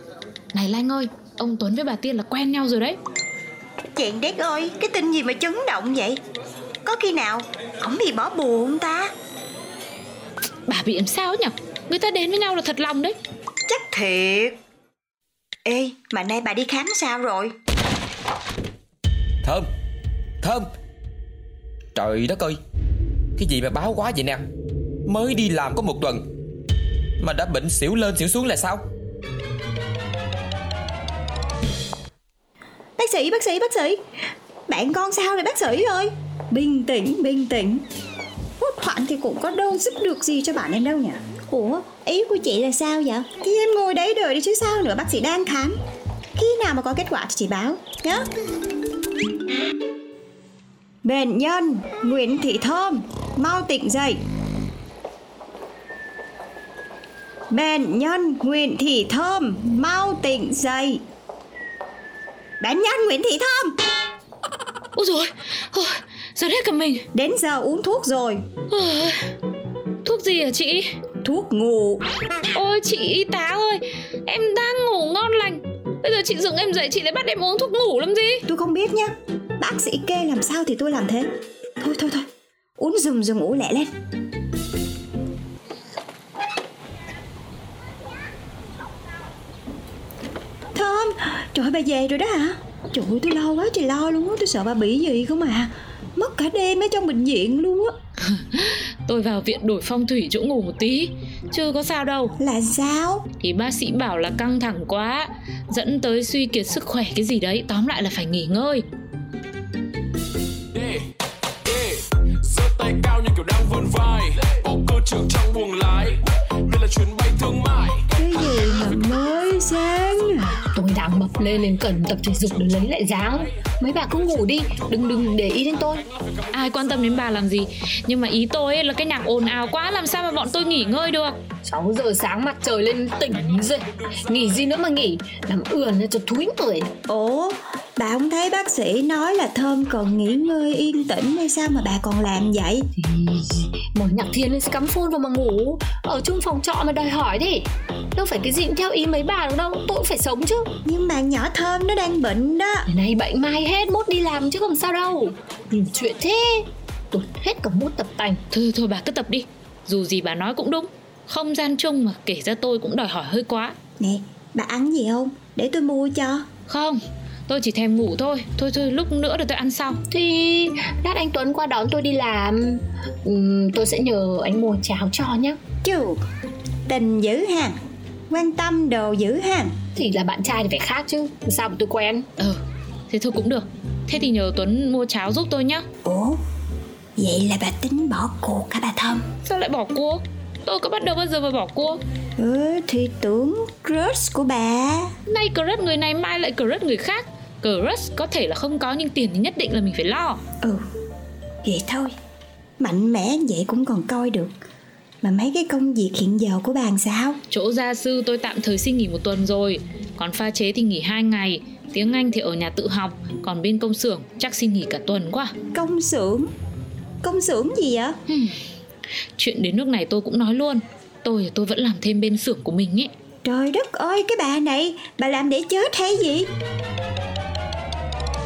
Này Lanh ơi, ông Tuấn với bà Tiên là quen nhau rồi đấy Chàng đét ơi Cái tin gì mà chấn động vậy Có khi nào ổng bị bỏ bùa không ta Bà bị làm sao ấy nhở Người ta đến với nhau là thật lòng đấy Chắc thiệt Ê mà nay bà đi khám sao rồi Thơm Thơm Trời đất ơi Cái gì mà báo quá vậy nè Mới đi làm có một tuần Mà đã bệnh xỉu lên xỉu xuống là sao Bác sĩ bác sĩ bác sĩ Bạn con sao rồi bác sĩ ơi Bình tĩnh bình tĩnh Hốt hoảng thì cũng có đâu giúp được gì cho bạn em đâu nhỉ Ủa ý của chị là sao vậy Thì em ngồi đấy đợi đi chứ sao nữa Bác sĩ đang khám Khi nào mà có kết quả thì chị báo nhá Bệnh nhân Nguyễn Thị Thơm Mau tỉnh dậy Bệnh nhân Nguyễn Thị Thơm Mau tỉnh dậy Bệnh nhân Nguyễn Thị Thơm Ôi rồi Ôi, Giật hết cả mình Đến giờ uống thuốc rồi Ôi, Thuốc gì hả chị Thuốc ngủ Ôi chị y tá ơi Em đang ngủ ngon lành Bây giờ chị dựng em dậy chị lại bắt em uống thuốc ngủ làm gì Tôi không biết nhá Bác sĩ kê làm sao thì tôi làm thế Thôi thôi thôi Uống dùm dùm ngủ lẹ lên Thơm Trời ơi bà về rồi đó hả Trời ơi tôi lo quá trời lo luôn á Tôi sợ bà bị gì không à Mất cả đêm ở trong bệnh viện luôn á Tôi vào viện đổi phong thủy chỗ ngủ một tí Chứ có sao đâu Là sao Thì bác sĩ bảo là căng thẳng quá Dẫn tới suy kiệt sức khỏe cái gì đấy Tóm lại là phải nghỉ ngơi Ê, ê, giơ tay cao như kiểu đang vươn vai Có cơ trưởng trong buồng lái Đây là chuyến bay thương mại Cái gì mà mới sáng à Tôi đang mập lên nên cần tập thể dục để lấy lại dáng Mấy bạn cứ ngủ đi, đừng đừng để ý đến tôi Ai quan tâm đến bà làm gì Nhưng mà ý tôi ấy là cái nhạc ồn ào quá Làm sao mà bọn tôi nghỉ ngơi được 6 giờ sáng mặt trời lên tỉnh rồi Nghỉ gì nữa mà nghỉ, làm ườn ra cho thúi người Ủa Bà không thấy bác sĩ nói là Thơm cần nghỉ ngơi yên tĩnh hay sao mà bà còn làm vậy Thì Mở nhạc thiên lên sẽ cắm phone vào mà ngủ Ở chung phòng trọ mà đòi hỏi đi Đâu phải cái gì cũng theo ý mấy bà được đâu, tôi cũng phải sống chứ Nhưng mà nhỏ Thơm nó đang bệnh đó Ngày nay bệnh mai hết, mốt đi làm chứ còn sao đâu Nhìn chuyện thế Tôi hết cả mốt tập tành Thôi thôi bà cứ tập đi Dù gì bà nói cũng đúng Không gian chung mà kể ra tôi cũng đòi hỏi hơi quá Nè, bà ăn gì không? Để tôi mua cho Không Tôi chỉ thèm ngủ thôi Thôi thôi lúc nữa rồi tôi ăn sau Thì lát anh Tuấn qua đón tôi đi làm Ừm, Tôi sẽ nhờ anh mua cháo cho nhá Chù, tình dữ hàng Quan tâm đồ dữ hàng Thì là bạn trai thì phải khác chứ Làm Sao mà tôi quen Ờ Thế thôi cũng được Thế thì nhờ Tuấn mua cháo giúp tôi nhá Ủa, vậy là bà tính bỏ cuộc hả bà Thơm? Sao lại bỏ cua Tôi có bắt đầu bao giờ mà bỏ cua Ừ, thì tưởng crush của bà Nay crush người này mai lại crush người khác Crush có thể là không có nhưng tiền thì nhất định là mình phải lo Ừ, vậy thôi Mạnh mẽ vậy cũng còn coi được Mà mấy cái công việc hiện giờ của bà làm sao? Chỗ gia sư tôi tạm thời xin nghỉ một tuần rồi Còn pha chế thì nghỉ 2 ngày Tiếng Anh thì ở nhà tự học Còn bên công xưởng chắc xin nghỉ cả tuần quá Công xưởng Công xưởng gì vậy? Chuyện đến nước này tôi cũng nói luôn Tôi tôi vẫn làm thêm bên xưởng của mình ấy Trời đất ơi, cái bà này Bà làm để chết hay gì?